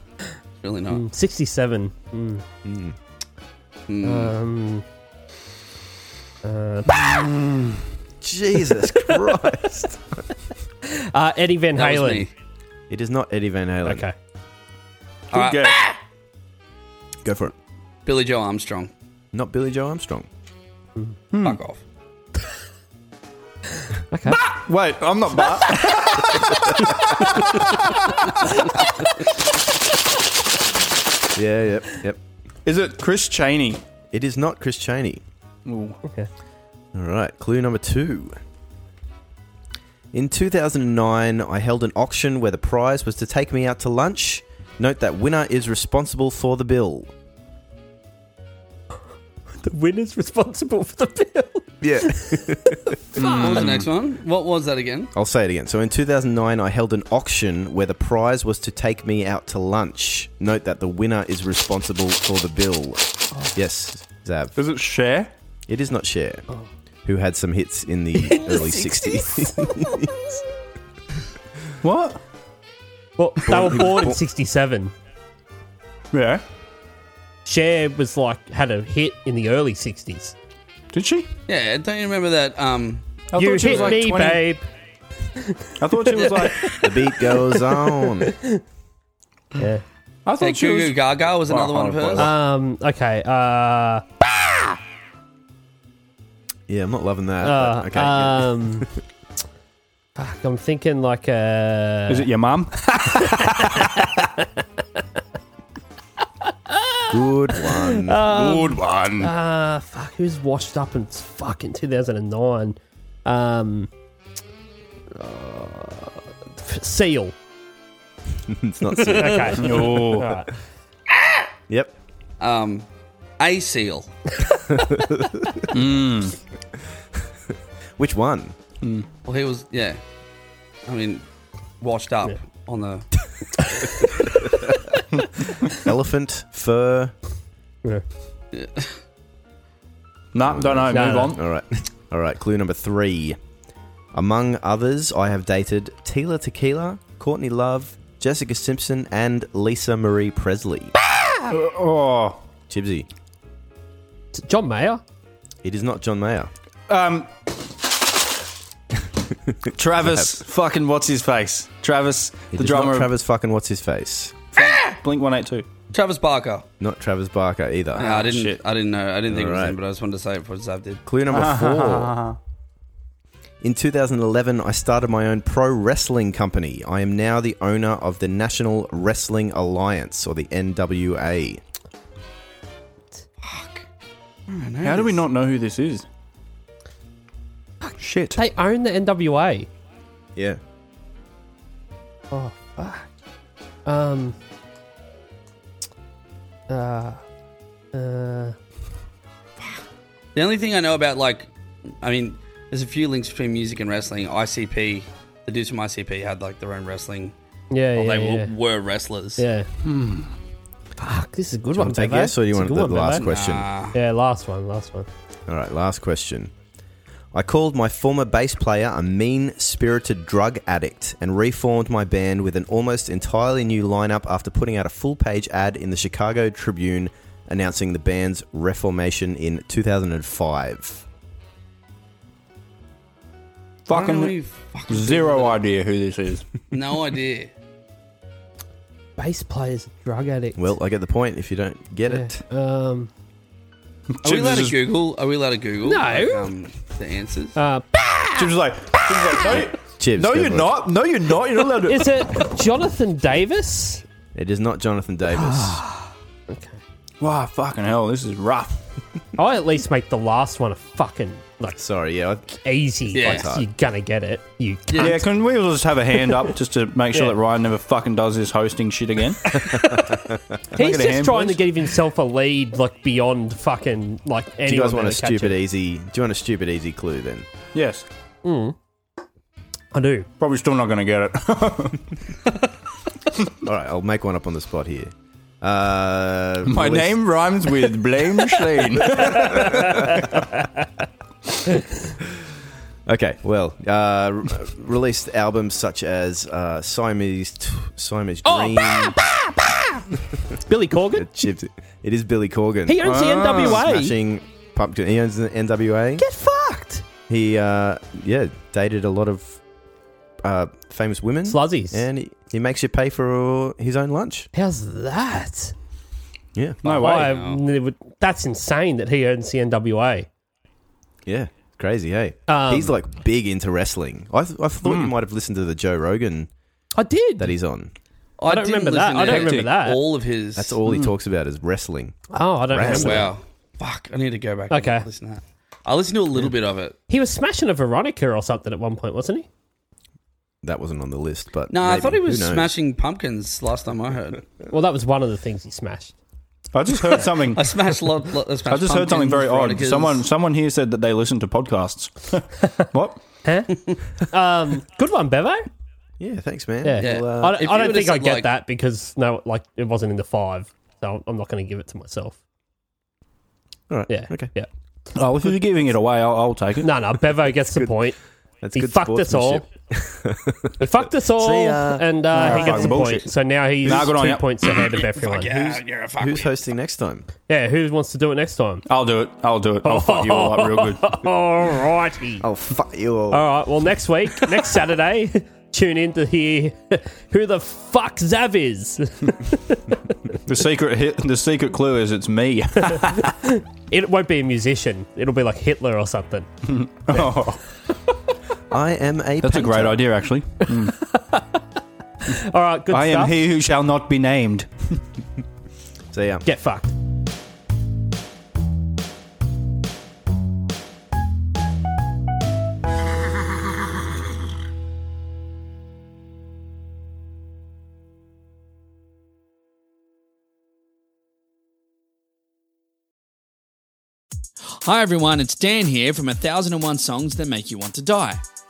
really not. Hmm. Mm, 67. Mm. Mm. Um, uh, Jesus Christ! uh, Eddie Van that was Halen. me. It is not Eddie Van Halen. Okay. All right, Ah! go for it. Billy Joe Armstrong. Not Billy Joe Armstrong. Hmm. Fuck off. Wait, I'm not Bart. Yeah. Yep. Yep. is it Chris Cheney? It is not Chris Cheney. Ooh. All right, clue number two. In 2009, I held an auction where the prize was to take me out to lunch. Note that winner is responsible for the bill. The winner's responsible for the bill. Yeah. What was the next one? What was that again? I'll say it again. So in 2009, I held an auction where the prize was to take me out to lunch. Note that the winner is responsible for the bill. Yes, Zab. Is it Cher? It is not Cher, who had some hits in the early 60s. What? Well, they were born in 67. Yeah. Cher was like had a hit in the early sixties. Did she? Yeah, don't you remember that? Um, I you thought she hit was like me, 20 babe. I thought she was like. The beat goes on. Yeah. I yeah, thought she Goo Goo was. Gaga was another Oh, one of oh, hers. oh. Um. Okay. Uh. Yeah, I'm not loving that. uh, but okay. yeah. Um. fuck, I'm thinking like uh, a. Is it your mum? Good one. Good one. Uh, fuck, who's washed up and it's fucking 2009? Um, uh, Seal. it's not serious. Okay. No. Alright. Yep. Um, a seal. Which one? Well, he was. Yeah, I mean, washed up on the. Elephant, fur. Yeah. No, don't know. No, Move no. on. All right. All right. Clue number three. Among others, I have dated Tila Tequila, Courtney Love, Jessica Simpson, and Lisa Marie Presley. Oh. Chibsy, It's John Mayer? it is not John Mayer. Um. Travis, fucking what's his face? Travis, It the is not drummer. of Travis fucking what's his face? Blink One Eight Two. Travis Barker. Not Travis Barker either. No, I didn't. shit. I didn't know. I didn't think it was Alright. him, but I just wanted to say it before Zav did. Clue number four. In 2011, I started my own pro wrestling company. I am now the owner of the National Wrestling Alliance, or the NWA. How do we not know who this is? Shit. They own the NWA. Yeah. Um. Uh. Uh. The only thing I know about, like, I mean, there's a few links between music and wrestling. ICP, the dudes from ICP had like their own wrestling. Yeah, Well, yeah, Oh, they yeah. w- were wrestlers. yeah. Hmm. Fuck, this is a good Do you one. want to take Bevo. yes, or do you It's a want the, good the one, last Bevo. question? Yeah, last one, last one. All right, last question. I called my former bass player a mean spirited drug addict and reformed my band with an almost entirely new lineup after putting out a full page ad in the Chicago Tribune announcing the band's reformation in 2005. Why don't we Fucking fucking zero idea who this is. No idea. Bass players, drug addicts. Well, I get the point if you don't get yeah. it. um. Are we allowed to Chibs is- Google? Are we allowed to Google? No. like, um, the answers. Uh, Chibs is like, Chibs is like, no, you- Chibs, no, good you're luck. not. No, you're not. You're not allowed to. is it Jonathan Davis? It is not Jonathan Davis. Ah. Wow, fucking hell, this is rough. I at least make the last one a fucking like Sorry, yeah. easy. Yeah. Like, you're gonna get it. You Yeah. can't. Yeah, can we all just have a hand up just to make sure Yeah. that Ryan never fucking does this hosting shit again? He's get a just hand, trying to please? give himself a lead, like beyond fucking like anyone. Do you guys want gonna a catch stupid it. easy? Do you want a stupid easy clue then? yes. e- I do. Probably still not going to get it. All right, I'll make one up on the spot here. Uh, My released- name rhymes with Blame Shane. Okay, well, uh, re- released albums such as uh, Siamese, t- Siamese Oh, Dream. ah! Billy Corgan. Chips- It is Billy Corgan. Ah, He owns the NWA. smashing pumpkin. He owns the NWA. Get fucked. He, uh, yeah, dated a lot of uh, famous women, Sluzzies. and he, he makes you pay for uh, his own lunch. How's that? Yeah, No I, way. it would- that's insane that he owns the NWA. yeah, crazy, hey. Um, he's like big into wrestling. I, th- I thought you might have listened to the Joe Rogan I did. that he's on. I don't didn't remember that. listen I don't to remember that. All of his. That's all he talks about is wrestling. oh, I don't Wrestling. remember. that. Wow. Fuck. I need to go back. Okay. And listen to that. I listened to a little bit of it. He was smashing a Veronica or something at one point, wasn't he? That wasn't on the list, but No, I maybe. thought he Who was knows? smashing pumpkins last time I heard. Well, that was one of the things he smashed. I just heard something. I smashed lot. lot I, I smashed just heard something pumpkins, very odd. veronicas. Someone, someone here said that they listen to podcasts. what? Huh? um, good one, Bevo. Yeah, thanks, man. uh, Yeah. I, Yeah. don't- If I you don't would've think I said, get like- that because no, like it wasn't in the five, so I'm not going to give it to myself. All right. Yeah. Okay. Yeah. Oh, if you're giving it away, I'll, I'll take it. No, no. Bevo gets the point. That's he good fucked us all. sportsmanship. He fucked us all, See ya. and uh, Nah, he gets fucking the bullshit. point. So now he's Nah, good on two ya. points ahead of everyone. Yeah, you're a fuck. Who's hosting next time? Yeah, who wants to do it next time? I'll do it. I'll do it. I'll fuck you all up real good. Alrighty. Oh, fuck you all. All right. Well, next week, next Saturday, tune in to hear who the fuck Zav is. The secret hit, the secret clue is it's me. It won't be a musician. It'll be like Hitler or something. Oh, I am a that's a great painter. idea, actually. All right. Good I stuff. am he who shall not be named. See ya. Get fucked. Hi everyone, it's Dan here from 1001 Songs That Make You Want to Die.